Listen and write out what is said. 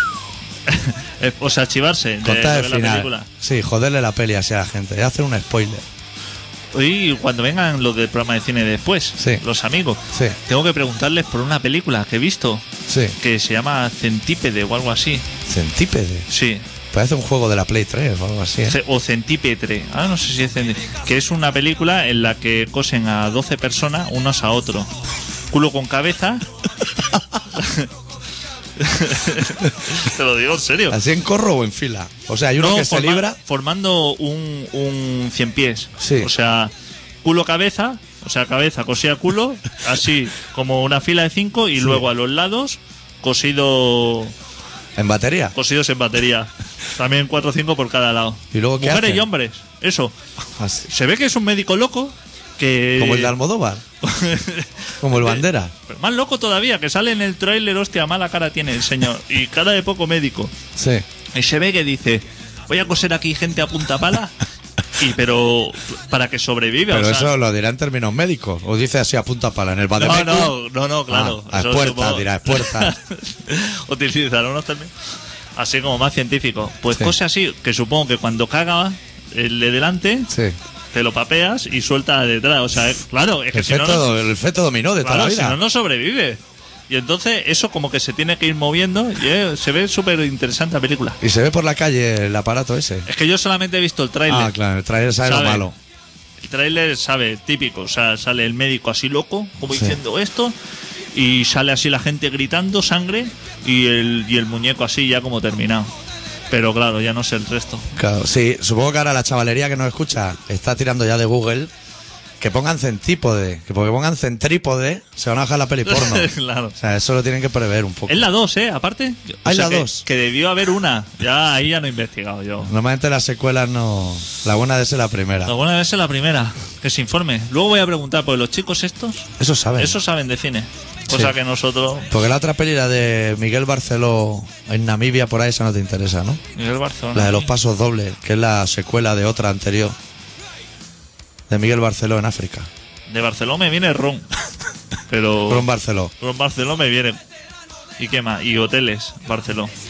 Eh, O sea, chivarse de, Contar de el la final. película. Sí, joderle la peli así a la gente. Hacer un spoiler. Y cuando vengan los del programa de cine después, Sí. los amigos, Sí. tengo que preguntarles por una película que he visto Sí. que se llama Centípede o algo así. Centípede. Sí. Parece un juego de la Play 3 o algo así. ¿eh? Ce- O Centípetre. Ah, no sé si es Centípetre. Que es una película en la que cosen a 12 personas unos a otros. Culo con cabeza. Te lo digo en serio. ¿Así en corro o en fila? O sea, hay uno No, que se forma- libra. Formando un, un cien pies. Sí. O sea, culo-cabeza, o sea, cabeza cosida culo, así como una fila de cinco y luego a los lados cosido, En batería. cosidos en batería. También cuatro o cinco por cada lado. ¿Y luego qué Mujeres hacen? y hombres, eso. Así. Se ve que es un médico loco que... Como el de Almodóvar. Como el Bandera. Pero más loco todavía, que sale en el tráiler, hostia, mala cara tiene el señor. Y cara de poco médico. Sí. Y se ve que dice, voy a coser aquí gente a punta pala, y pero para que sobreviva. Pero o sea, eso lo dirá en términos médicos. O dice así a punta pala en el no, Bademecum. no, no, no, claro. Ah, a eso puertas, supongo. dirá, a puertas. Utilizará unos términos. así como más científico. Pues Sí. cosas así que supongo que cuando caga el de delante, Sí. te lo papeas y suelta detrás. O sea, eh, claro, es que El si no, feto, no, el feto dominó de toda claro, la si vida. no, no sobrevive. Y entonces eso como que se tiene que ir moviendo y eh, se ve súper interesante la película. Y se ve por la calle el aparato ese. Es que yo solamente he visto el tráiler. Ah, claro, el trailer sabe lo Sabe. malo. El tráiler, sabe, típico, o sea, sale el médico así loco, como Sí. diciendo esto, y sale así la gente gritando sangre y el, y el muñeco así ya como terminado. Pero claro, ya no sé el resto. Claro, sí, supongo que ahora la chavalería que nos escucha está tirando ya de Google que pongan centípode, que porque pongan centrípode se van a bajar la peli porno. Claro. O sea, eso lo tienen que prever un poco. Es la 2, ¿eh? Aparte. O Ah, es sea la que- dos. Que, debió haber una. Ya ahí ya no he investigado yo. Normalmente las secuelas no. La buena de ser la primera. Alguna vez es la primera, que se informe. Luego voy a preguntar, pues los chicos estos, Eso saben. esos saben de cine. Cosa Sí. que nosotros, Porque la otra peli, la de Miguel Barceló en Namibia, por ahí esa no te interesa, ¿no? Miguel Barcelona. La de los sí. pasos dobles, que es la secuela de otra anterior. De Miguel Barceló en África. De Barcelona me viene Ron. Pero. Por un Barceló. Ron Pues Barcelona me viene. ¿Y qué más? Y hoteles, Barcelona.